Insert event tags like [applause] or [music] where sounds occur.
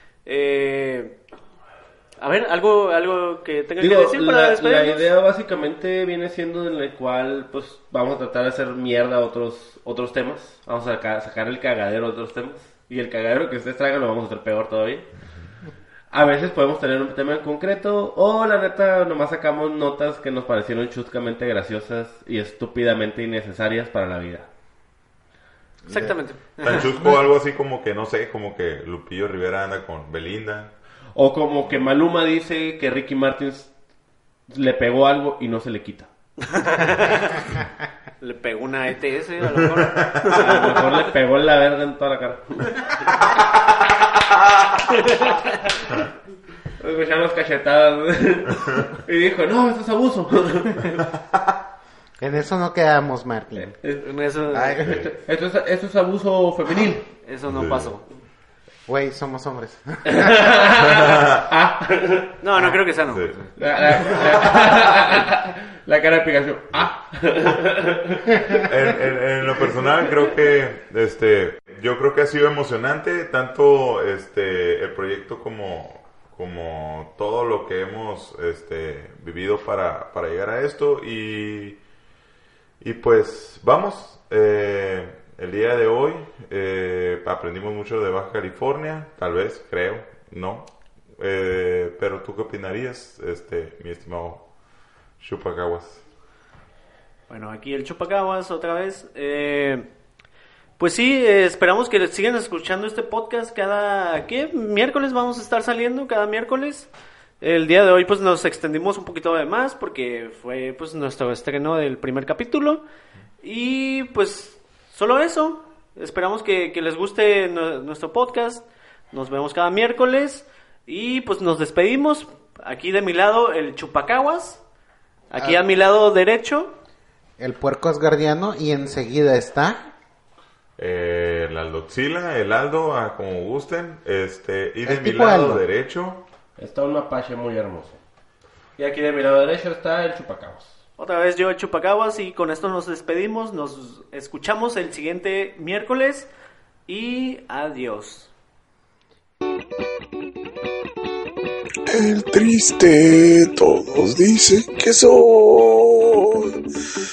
Eh, a ver, algo, algo que tengan Digo, que decir para la, la despedirnos. idea básicamente viene siendo en la cual pues vamos a tratar de hacer mierda otros otros temas, vamos a saca- sacar el cagadero de otros temas y el cagadero que ustedes traigan lo vamos a hacer peor todavía. A veces podemos tener un tema en concreto o la neta nomás sacamos notas que nos parecieron chuscamente graciosas y estúpidamente innecesarias para la vida. Exactamente. Tan chusco algo así como que, no sé, como que Lupillo Rivera anda con Belinda. O como que Maluma dice que Ricky Martins le pegó algo y no se le quita. Le pegó una ETS a lo mejor. [laughs] A lo mejor le pegó la verga en toda la [laughs] cara. pues, Escucharon las cachetadas. Y dijo, no, esto es abuso. En eso no quedamos, Martín. Eso, Ay, Esto es, esto es abuso femenil. eso no pasó. Güey, somos hombres. No, Ah, no creo que sea no. Sí. La, la- la- la cara de Pikachu. Ah, en, en- en lo personal creo que este yo creo que ha sido emocionante tanto este el proyecto como como todo lo que hemos este vivido para, para llegar a esto y y pues vamos eh, el día de hoy eh, aprendimos mucho de Baja California tal vez creo no Eh, pero tú qué opinarías este mi estimado Chupacaguas Bueno, aquí el Chupacaguas otra vez. Eh, pues sí, eh, esperamos que sigan escuchando este podcast cada... ¿Qué? Miércoles vamos a estar saliendo, cada miércoles. El día de hoy pues nos extendimos un poquito de más porque fue pues nuestro estreno del primer capítulo. Y pues solo eso. Esperamos que, que les guste nu- nuestro podcast. Nos vemos cada miércoles. Y pues nos despedimos. Aquí de mi lado el Chupacaguas. Aquí Ah. a mi lado derecho. El puerco asgardiano y enseguida está... Eh, la Aldoxila, el Aldo, a como gusten. Este, y de El mi tipo lado Aldo. derecho, está un mapache muy hermoso. Y aquí de mi lado derecho está el chupacabos. Otra vez yo, Chupacaguas, y con esto nos despedimos. Nos escuchamos el siguiente miércoles. Y adiós. El triste, todos dicen que soy,